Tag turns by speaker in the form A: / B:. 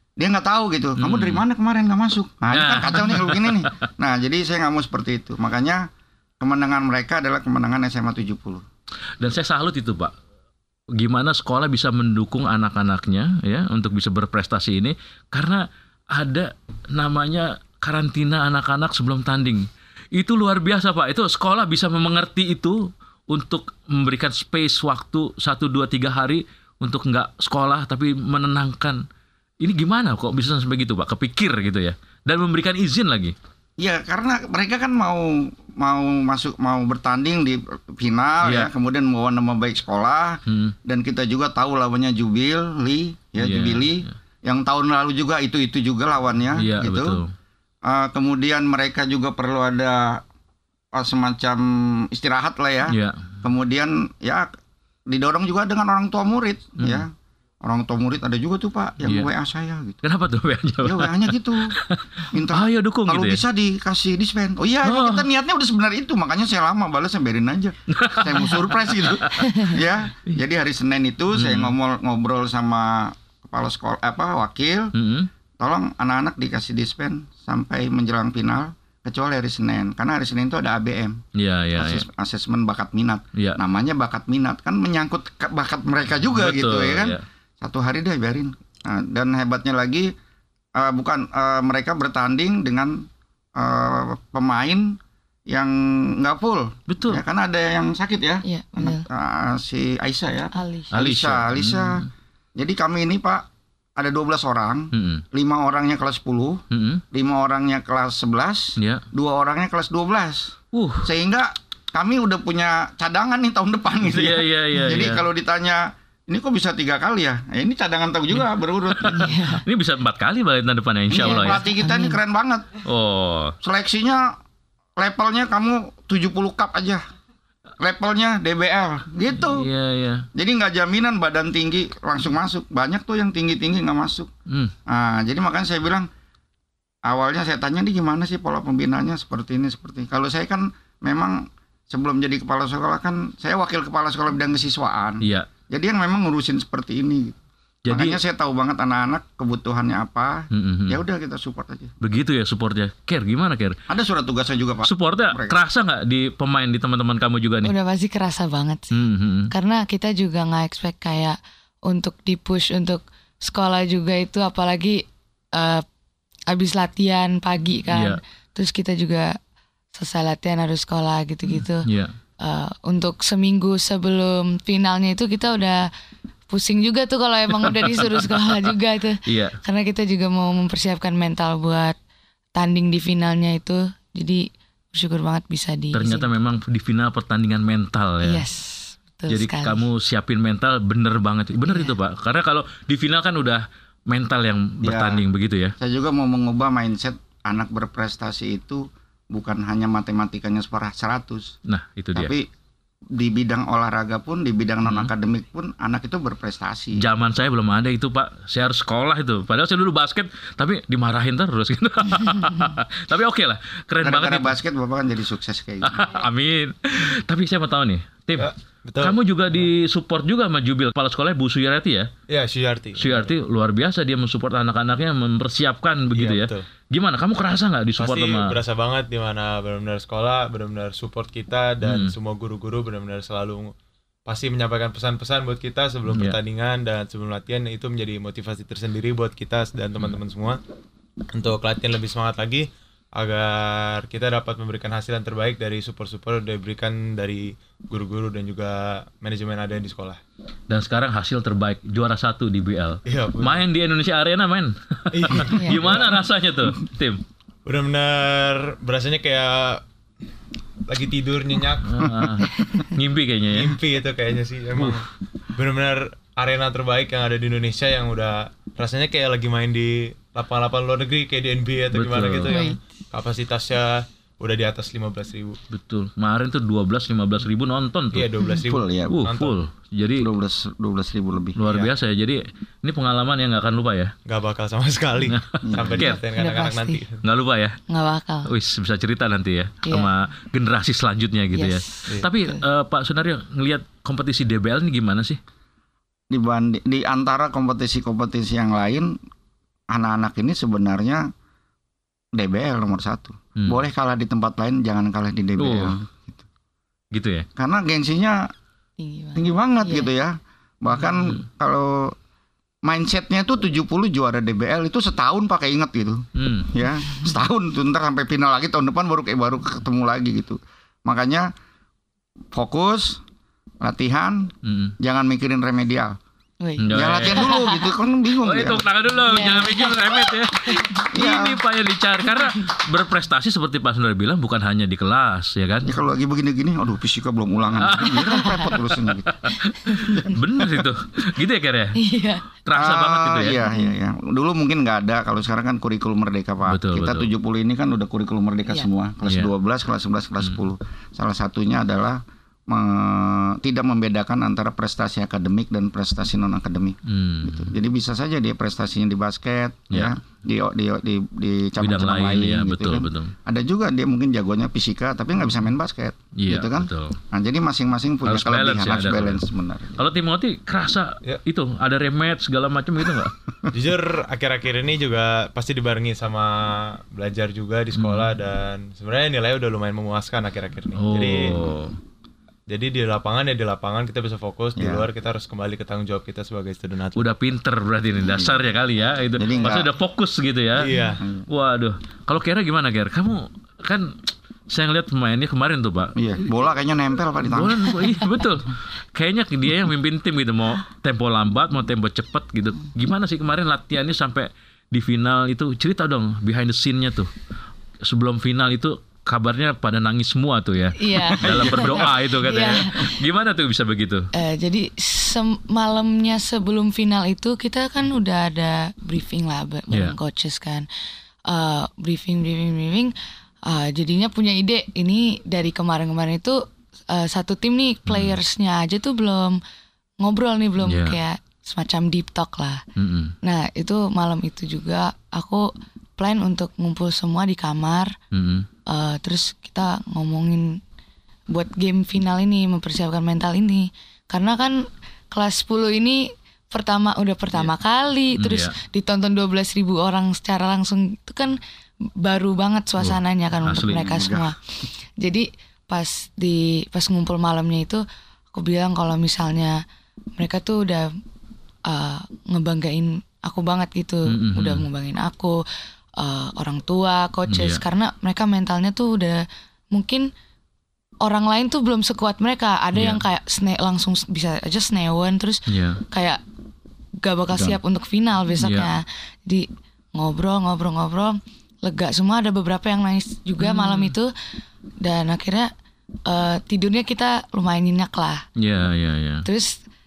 A: dia nggak tahu gitu. Kamu dari mana kemarin nggak masuk? Nah, ini kan
B: Nah.
A: kacau nih kalau begini nih. Nah, jadi saya nggak mau seperti itu. Makanya kemenangan mereka adalah kemenangan SMA 70.
B: Dan saya salut itu Pak. Gimana sekolah bisa mendukung anak-anaknya ya untuk bisa berprestasi ini karena ada namanya karantina anak-anak sebelum tanding. Itu luar biasa Pak. Itu sekolah bisa mengerti itu untuk memberikan space waktu 1 2 3 hari untuk nggak sekolah tapi menenangkan. Ini gimana kok bisa sampai gitu Pak? Kepikir gitu ya. Dan memberikan izin lagi.
A: Ya karena mereka kan mau mau masuk mau bertanding di final
B: Iya.
A: ya, kemudian membawa nama baik sekolah
B: Hmm.
A: dan kita juga tahu lawannya Jubil, Li, ya
B: Iya,
A: Jubili. Yang tahun lalu juga itu itu juga lawannya
B: Iya,
A: gitu.
B: betul.
A: Eh, kemudian mereka juga perlu ada eh, semacam istirahat lah ya.
B: Iya.
A: Kemudian ya didorong juga dengan orang tua murid ya. Orang tua murid ada juga tuh Pak yang
B: Hmm. Iya.
A: WA saya gitu.
B: Kenapa tuh WA
A: Ya WA-nya gitu. Minta
B: Ayo dukung
A: kalau
B: gitu ya.
A: bisa dikasih dispen. Oh iya,
B: Oh.
A: kita niatnya udah sebenarnya itu, makanya saya lama balasnya biarin aja. saya mau surprise gitu. ya. Jadi hari Senin itu saya
B: Hmm.
A: ngomong ngobrol sama kepala sekolah apa wakil,
B: Mm-mm.
A: tolong anak-anak dikasih dispen sampai menjelang final kecuali hari Senin. Karena hari Senin itu ada ABM,
B: Iya, iya, iya.
A: ases- asesmen bakat minat.
B: Iya.
A: Namanya bakat minat kan menyangkut bakat mereka juga
B: Betul,
A: gitu ya kan.
B: iya.
A: Satu hari deh biarin. Nah, dan hebatnya lagi eh, bukan eh, mereka bertanding dengan eh, pemain yang nggak full.
B: Betul.
A: Ya karena ada yang sakit ya.
C: Iya, benar.
A: Eh, si Aisyah ya.
C: Ali.
B: Alisha.
A: Alisa, Alisa. Jadi kami ini Pak ada 12 orang,
B: Mm-mm.
A: lima orangnya kelas 10,
B: Mm-mm.
A: lima orangnya kelas 11,
B: Iya.
A: dua orangnya kelas 12.
B: Uh.
A: Sehingga kami udah punya cadangan nih tahun depan gitu
B: Iya,
A: ya.
B: iya, iya.
A: Jadi
B: iya.
A: kalau ditanya ini kok bisa tiga kali ya? Eh, ini cadangan tahu juga berurut.
B: ini bisa empat kali balik tahun depannya insya
A: Iya,
B: Allah ya.
A: pelatih kita ini keren banget.
B: Oh,
A: Seleksinya levelnya kamu 70 cup aja. Levelnya DBL gitu.
B: iya iya.
A: Jadi nggak jaminan badan tinggi langsung masuk. Banyak tuh yang tinggi-tinggi nggak masuk.
B: Hmm.
A: Nah, jadi makanya saya bilang awalnya saya tanya nih gimana sih pola pembinaannya seperti ini seperti. ini. Kalau saya kan memang sebelum jadi kepala sekolah kan saya wakil kepala sekolah bidang kesiswaan.
B: Iya.
A: Jadi yang memang ngurusin seperti ini.
B: Jadi
A: Makanya saya tahu banget anak-anak kebutuhannya apa.
B: Mm-mm.
A: Ya udah kita support aja.
B: begitu ya supportnya. Care gimana Care?
A: Ada surat tugasnya juga pak.
B: Supportnya
A: Mereka.
B: kerasa nggak di pemain di teman-teman kamu juga nih?
C: Udah pasti kerasa banget sih.
B: Hmm, hmm.
C: Karena kita juga nggak expect kayak untuk di push untuk sekolah juga itu apalagi eh, abis latihan pagi kan.
B: Iya.
C: Terus kita juga selesai latihan harus sekolah gitu-gitu.
B: Iya.
C: Eh, untuk seminggu sebelum finalnya itu kita udah pusing juga tuh kalau emang udah disuruh sekolah juga tuh.
B: Iya.
C: Karena kita juga mau mempersiapkan mental buat tanding di finalnya itu. Jadi bersyukur banget bisa di
B: Ternyata memang di final pertandingan mental ya.
C: Yes. Betul
B: Jadi
C: sekali.
B: kamu siapin mental bener banget. Bener itu Pak. Karena kalau di final kan udah mental yang
A: Iya.
B: bertanding begitu ya.
A: Saya juga mau mengubah mindset anak berprestasi itu bukan hanya matematikanya 100,
B: Nah itu dia.
A: tapi di bidang olahraga pun, di bidang non akademik pun anak itu berprestasi.
B: Zaman saya belum ada itu Pak. Saya harus sekolah itu. Padahal saya dulu basket, tapi dimarahin terus gitu. tapi oke lah, keren banget. itu.
A: basket bapak kan jadi sukses kayak gitu.
B: Amin. Tapi saya mau tahu nih, Tim.
D: Ya, betul.
B: Kamu juga disupport juga sama Jubil kepala sekolahnya Bu Suyarti ya.
D: Ya, Suyarti.
B: Suyarti luar biasa dia mensupport anak-anaknya mempersiapkan begitu
D: Iya,
B: ya.
D: betul.
B: Gimana? Kamu kerasa nggak disupport
D: Pasti
B: sama?
D: berasa banget di mana benar-benar sekolah, benar-benar support kita dan
B: Hmm.
D: semua guru-guru benar-benar selalu pasti menyampaikan pesan-pesan buat kita sebelum
B: Iya.
D: pertandingan dan sebelum latihan itu menjadi motivasi tersendiri buat kita dan teman-teman semua untuk latihan lebih semangat lagi agar kita dapat memberikan hasil yang terbaik dari support-support yang diberikan dari guru-guru dan juga manajemen ada di sekolah.
B: Dan sekarang hasil terbaik juara satu di BL.
D: Iya.
B: Main di Indonesia Arena main.
D: Iya.
B: Gimana rasanya tuh, Tim?
D: Benar-benar berasanya kayak lagi tidur nyenyak
B: Ah, ngimpi kayaknya ya.
D: mimpi itu kayaknya sih emang benar-benar arena terbaik yang ada di Indonesia yang udah rasanya kayak lagi main di lapangan-lapangan luar negeri kayak di NBA atau gimana
B: Betul.
D: gitu yang kapasitasnya udah di atas 15.000 ribu
B: Betul. Kemarin tuh 12 15 ribu nonton tuh.
D: iya 12.000 ribu
A: Full ya.
B: Uh,
D: nonton.
B: full. Jadi
A: 12 12 ribu lebih.
B: luar
D: Iya.
B: biasa ya. Jadi ini pengalaman yang nggak akan lupa ya.
D: nggak bakal sama sekali sampai
B: Ker.
D: dilatain
C: Udah
D: anak-anak nanti.
B: Nggak lupa ya.
C: nggak bakal.
B: Wis bisa cerita nanti ya
C: Iya.
B: sama generasi selanjutnya gitu ya.
C: Yes.
D: Iya.
B: Tapi eh, Pak Sunario ngelihat kompetisi DBL ini gimana sih?
A: Dibanding di antara kompetisi-kompetisi yang lain, anak-anak ini sebenarnya DBL nomor satu.
B: Hmm.
A: Boleh kalah di tempat lain, jangan kalah di DBL.
B: Oh. Gitu ya.
A: Karena gengsinya
C: Tinggi banget.
A: tinggi banget
C: Iya.
A: gitu ya. Bahkan
B: Hmm.
A: kalau mindsetnya tuh 70 juara DBL itu setahun pakai inget gitu
B: Hmm.
A: ya setahun tuh ntar sampai final lagi tahun depan baru kayak baru ketemu lagi gitu makanya fokus latihan
B: Hmm.
A: jangan mikirin remedial
C: Wih.
A: Ya
B: ya.
A: latihan dulu gitu kan bingung
B: Oh
A: dia.
B: itu tangan dulu,
C: Iya.
B: jangan mikir remet ya.
A: Iya.
B: Ini Pak yang dicari karena berprestasi seperti Pak Sundar bilang bukan hanya di kelas ya kan.
A: Ya kalau lagi begini-gini, aduh fisika belum ulangan. Ya kan repot terusnya gitu.
B: Bener itu. Gitu ya Ker ya?
C: Iya.
B: Terasa
A: Ah,
B: banget gitu ya.
A: Iya, iya, iya. Dulu mungkin nggak ada, kalau sekarang kan kurikulum merdeka, Pak.
B: Betul,
A: Kita
B: betul.
A: 70 ini kan udah kurikulum merdeka
C: Iya.
A: semua. Kelas
B: Iya.
A: 12, kelas 11, kelas 10. Salah satunya adalah me- tidak membedakan antara prestasi akademik dan prestasi non akademik.
B: Hmm.
A: Gitu. Jadi bisa saja dia prestasinya di basket,
B: Iya.
A: ya, di di di, di cabang-cabang
B: lain,
A: lain,
B: ya,
A: gitu
B: betul,
A: kan.
B: betul.
A: Ada juga dia mungkin jagonya fisika tapi nggak bisa main basket,
B: Iya,
A: gitu kan.
B: betul.
A: Nah, jadi masing-masing punya
B: Harus balance
A: kelebihan,
B: ya,
A: harus balance benar.
B: Kalau Timothy kerasa
D: Ya.
B: itu ada remet segala macam gitu nggak?
D: Jujur akhir-akhir ini juga pasti dibarengi sama belajar juga di sekolah dan sebenarnya nilai udah lumayan memuaskan akhir-akhir ini.
B: Oh.
D: Jadi jadi di lapangan ya di lapangan kita bisa fokus, di
A: Ya.
D: luar kita harus kembali ke tanggung jawab kita sebagai student athlete.
B: udah pinter berarti ini dasarnya kali ya itu.
A: Jadi
B: Maksudnya
A: nggak-
B: udah fokus gitu ya.
D: Iya.
B: Waduh. Kalau Kera gimana Ger? Kamu kan saya ngeliat pemainnya kemarin tuh Pak.
A: Iya, bola kayaknya nempel Pak di tangan.
B: Bola, iya betul. Kayaknya dia yang mimpin tim gitu mau tempo lambat mau tempo cepet gitu. Gimana sih kemarin latihannya sampai di final itu cerita dong behind the scene-nya tuh. Sebelum final itu kabarnya pada nangis semua tuh ya.
C: Iya.
B: Dalam berdoa itu katanya.
C: Iya.
B: Gimana tuh bisa begitu?
C: Eh, jadi sem- malamnya sebelum final itu kita kan udah ada briefing lah bareng
B: Iya.
C: coaches kan. Eh, briefing, briefing, briefing. Eh, jadinya punya ide ini dari kemarin-kemarin itu eh, satu tim nih playersnya aja tuh belum ngobrol nih belum
B: Iya.
C: kayak semacam deep talk lah.
B: Mm-mm.
C: Nah itu malam itu juga aku plan untuk ngumpul semua di kamar.
B: Mm-mm.
C: Eh, terus kita ngomongin buat game final ini mempersiapkan mental ini karena kan kelas 10 ini pertama udah pertama kali
B: Hmm,
C: terus
B: iya.
C: ditonton 12.000 ribu orang secara langsung itu kan baru banget suasananya kan untuk
B: asli,
C: mereka
A: megah.
C: semua jadi pas di pas ngumpul malamnya itu aku bilang kalau misalnya mereka tuh udah uh, ngebanggain aku banget gitu
B: Mm, mm,
C: udah
B: mm.
C: ngebanggain aku uh, orang tua coaches
B: Iya.
C: karena mereka mentalnya tuh udah mungkin orang lain tuh belum sekuat mereka ada
B: Iya.
C: yang kayak sne langsung bisa aja snewen terus
B: Iya.
C: kayak gak bakal
A: Gak.
C: siap untuk final besoknya jadi ngobrol ngobrol ngobrol lega semua ada beberapa yang nangis juga
B: Hmm.
C: malam itu dan akhirnya eh, tidurnya kita lumayan nyenyak lah
B: Iya, iya, iya.
C: Terus